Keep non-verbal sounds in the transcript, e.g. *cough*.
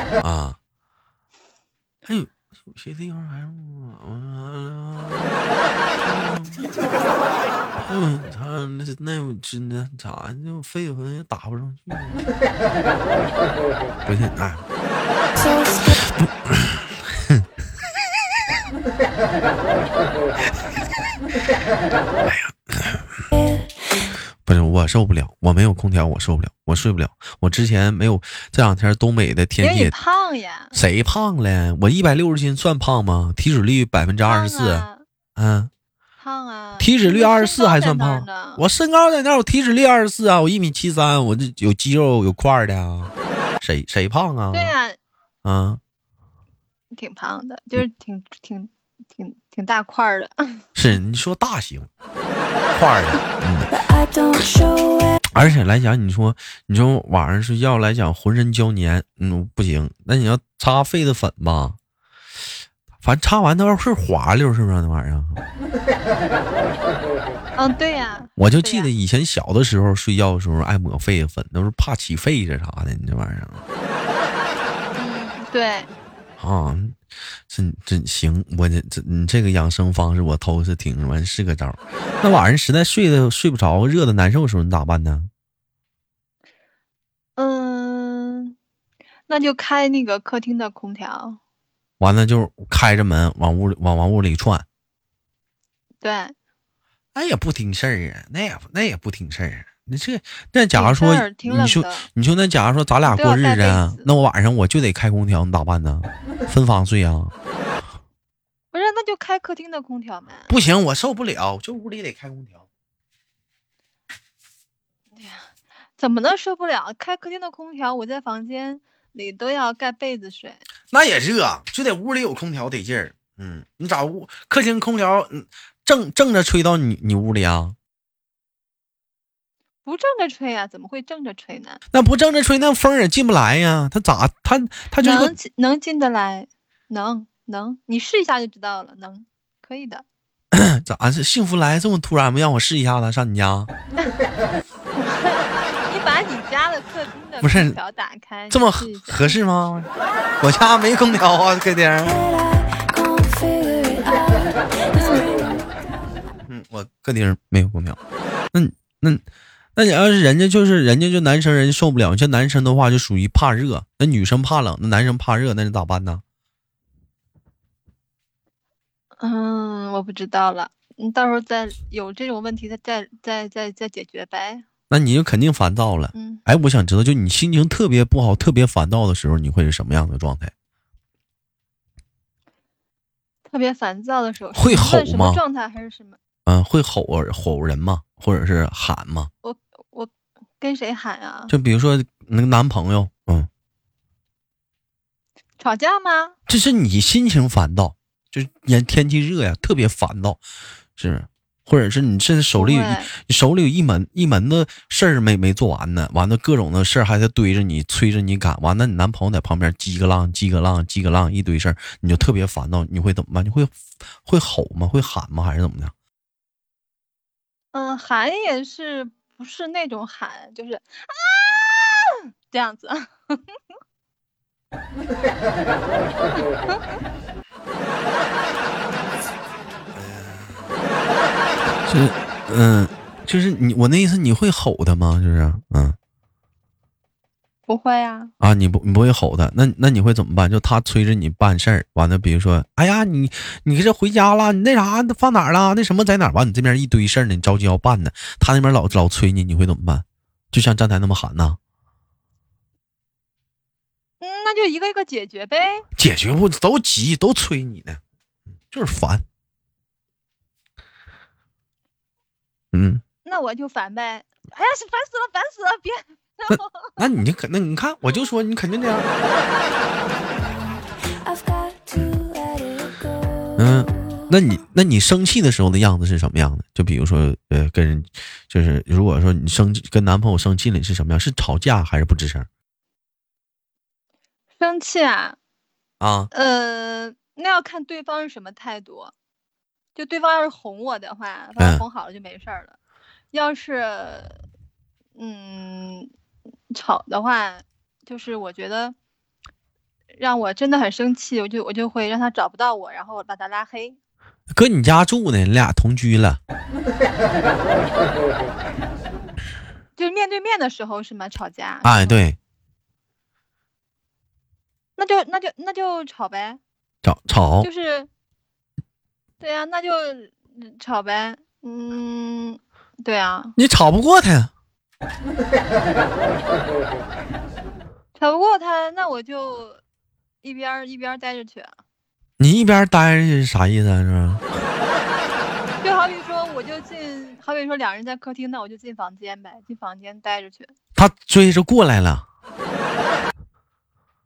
啊，哎还有有些地方还是我，嗯，他那那我真的咋就痱粉也打不上去？不是，哎， so scared. 不是我受不了，我没有空调我受不了，我睡不了。我之前没有这两天东北的因天为气也你胖呀，谁胖了？我一百六十斤算胖吗？体脂率百分之二十胖四，啊，嗯，胖啊，体脂率二十四还算胖呢？。我身高在那儿，我体脂率二十四啊，我一米七三，我这有肌肉有块儿的啊，谁谁胖啊？对呀、啊，挺胖的，就是嗯挺挺挺挺大块儿的。 *laughs* 是你说大型块儿的， But I don't show it. 而且来讲，你说你说晚上睡觉来讲浑身胶粘，嗯，不行，那你要擦痱子粉吧，反正擦完它是滑溜，是不是啊那玩意儿？嗯，对呀、我就对记呀得以前小的时候睡觉的时候爱抹痱子粉，都是怕起痱子啥的。你这玩意儿嗯，对，啊，真真行，我这这你这个养生方式我头是挺完是个招儿。那晚上实在睡的睡不着，热的难受的时候，你咋办呢？嗯、那就开那个客厅的空调。完了就开着门往屋里往往屋里窜，对，那也不听事儿啊，那也不那也不听事儿啊。你这那假如说听事儿挺冷你说的你说那假如说咱俩都过要日盖子啊被子，那我晚上我就得开空调，你咋办呢？分房睡 *laughs* 啊？不是，那就开客厅的空调嘛。不行，我受不了，就屋里得开空调。怎么能受不了？开客厅的空调，我在房间里都要盖被子睡。那也热，啊就得屋里有空调得劲儿。嗯，你咋屋客厅空调嗯正正着吹到你你屋里啊？不正着吹啊，怎么会正着吹呢？那不正着吹，那风儿也进不来呀。它咋它它就是个能进能进得来，能能，你试一下就知道了，能，可以的。哎咋是幸福来这么突然吗？让我试一下子上你啊家，你把你家的客厅的不是空调打开，这么合你试一下合适吗？我家没空调啊，哥丁儿。 Can't figure it out. It's really 嗯，我哥丁儿没有空调。那你那那你要是人家就是人家就男生人家受不了，像男生的话就属于怕热，那女生怕冷，那男生怕热，那你咋办呢？嗯，我不知道了，你到时候再有这种问题再再再再再解决呗。那你就肯定烦躁了。嗯，哎，我想知道，就你心情特别不好、特别烦躁的时候，你会是什么样的状态？特别烦躁的时候，会是吼问什么吗状态还是什么？嗯、会吼吼人吗？或者是喊吗？我跟谁喊啊？就比如说那个男朋友，嗯，吵架吗？这是你心情烦躁，就是人天气热呀，特别烦躁，是不是，或者是你甚至手里有不会一手里有一门一门子事儿没没做完呢，完了各种的事儿还在堆着你，催着你赶，完了你男朋友在旁边叽个浪叽个浪叽个浪一堆事儿，你就特别烦躁，你会怎么办？你会会吼吗？会喊吗？还是怎么的？嗯，喊也是不是那种喊，就是啊这样子。 *laughs* 就是嗯，就是你我那意思，你会吼他吗？就是嗯不会啊，啊，你不你不会吼他，那那你会怎么办？就他催着你办事儿，完了比如说，哎呀，你你这回家了，你那啥放哪儿了？那什么在哪儿？完你这边一堆事儿呢，你着急要办呢，他那边老老催你，你会怎么办？就像站台那么喊呐，嗯，那就一个一个解决呗。解决不都急都催你呢，就是烦。嗯，那我就烦呗。哎呀，烦死了，烦死了，别那你就肯那你看，我就说你肯定这样。 I've got to let it go. 嗯，那你那你生气的时候的样子是什么样的？就比如说，呃，跟人，就是如果说你生气跟男朋友生气了，你是什么样？是吵架还是不吱声 *laughs* 生气啊。啊？呃，那要看对方是什么态度。就对方要是哄我的话，把嗯我哄好了就没事儿了。要是嗯吵的话，就是我觉得让我真的很生气，我就我就会让他找不到我，然后我把他拉黑。搁你家住呢，你俩同居了，就是面对面的时候是吗？吵架？哎，是吗，对，那就那就那就吵呗。吵吵就，是，对呀、那就嗯吵呗。嗯，对啊，你吵不过他呀，吵不过他，那我就一边儿一边儿待着去。啊你一边待着是啥意思啊？是吧？就好比说，我就进，好比说两人在客厅，那我就进房间呗，进房间待着去。他追着过来了，